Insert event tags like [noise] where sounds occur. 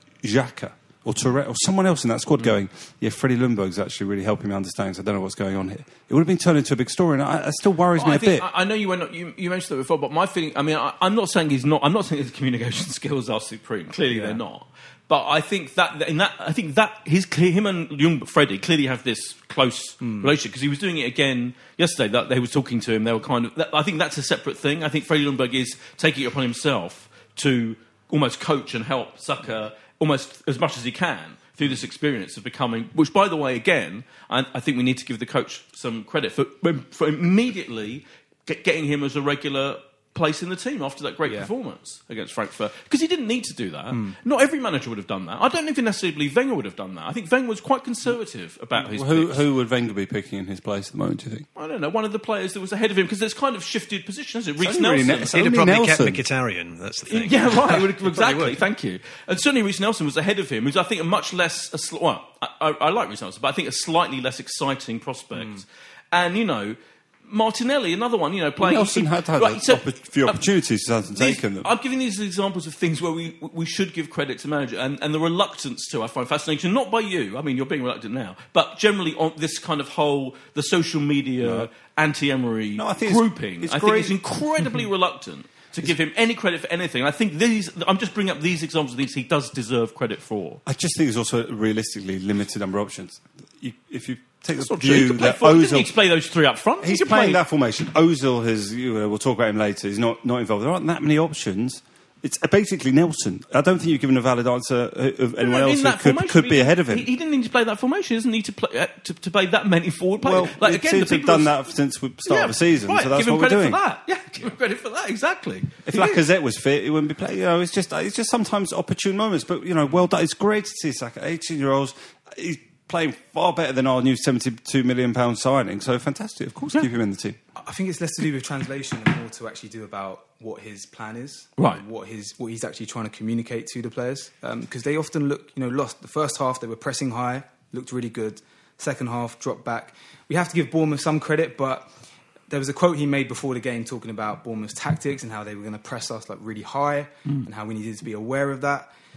Xhaka or Tourette or someone else in that Mm. squad going, yeah, Freddie Ljungberg's actually really helping me understand So I don't know what's going on here. It would have been turned into a big story, and I, it still worries Well, me I a think- bit. I, I know you went. You, you mentioned that before, but my feeling. I mean, I, I'm not saying he's not. I'm not saying his communication [laughs] skills are supreme. Clearly, they're not. But I think that in that, I think that his clear- him and young Freddie clearly have this close Hmm. relationship because he was doing it again yesterday. That they were talking to him. They were kind of. That, I think that's a separate thing. I think Freddie Lundberg is taking it upon himself to almost coach and help Saka almost as much as he can through this experience of becoming. Which, by the way, again, I, I think we need to give the coach some credit for, for immediately get, getting him as a regular place in the team after that great performance against Frankfurt because he didn't need to do that. Hmm. Not every manager would have done that. I don't even necessarily believe Wenger would have done that. I think Wenger was quite conservative about his. Well, who, picks. who would Wenger be picking in his place at the moment, do you think? I don't know. One of the players that was ahead of him because it's kind of shifted position, hasn't it? Reece only really Nelson. Ne- He'd have only probably Nelson. kept Mkhitaryan. That's the thing. Yeah, [laughs] right. would- [laughs] exactly. would. Thank you. And certainly, Reece Nelson was ahead of him. Who's I think a much less. A sl- well, I, I, I like Reece Nelson, but I think a slightly less exciting prospect. Hmm. And you know, Martinelli, another one. You know, playing. Nelson had had right, a so- oppo- few uh, opportunities, he hasn't these- taken them. I'm giving these examples of things where we we should give credit to manager and, and the reluctance to I find fascinating. Not by you, I mean you're being reluctant now, but generally on this kind of whole the social media anti-Emery No, I think it's- it's I think great. he's incredibly [laughs] reluctant to give him any credit for anything. I think these. I'm just bringing up these examples of things he does deserve credit for. I just think there's also a realistically limited number of options. You, if you take That's the. He view that four- he Ozil, need to play those three up front. He he's playing play- that formation. Ozil has, you know, we'll talk about him later. He's not, not involved. There aren't that many options. It's basically Nelson. I don't think you've given a valid answer of anyone No, no, else who could, formation, could he be ahead of him. He, he didn't need to play that formation. He doesn't need to play uh, to, to play that many forward players. well, like, it again, seems the have done that since the start Yeah, of the season, right, so that's give him what we're credit doing. for that. Yeah, [laughs] give him credit for that. Exactly. If He. Lacazette was fit, he wouldn't be playing. You know, it's just it's just sometimes opportune moments. But you know, well done. It's great to see Saka, eighteen year olds. He's playing far better than our new seventy-two million pound signing. So fantastic. Of course, keep him in the team. I think it's less to do with translation and more to actually do about what his plan is, Right. What his what he's actually trying to communicate to the players, um, because they often look, you know, lost. The first half they were pressing high, looked really good. Second half dropped back. We have to give Bournemouth some credit, but there was a quote he made before the game talking about Bournemouth's tactics and how they were going to press us like really high mm. and how we needed to be aware of that.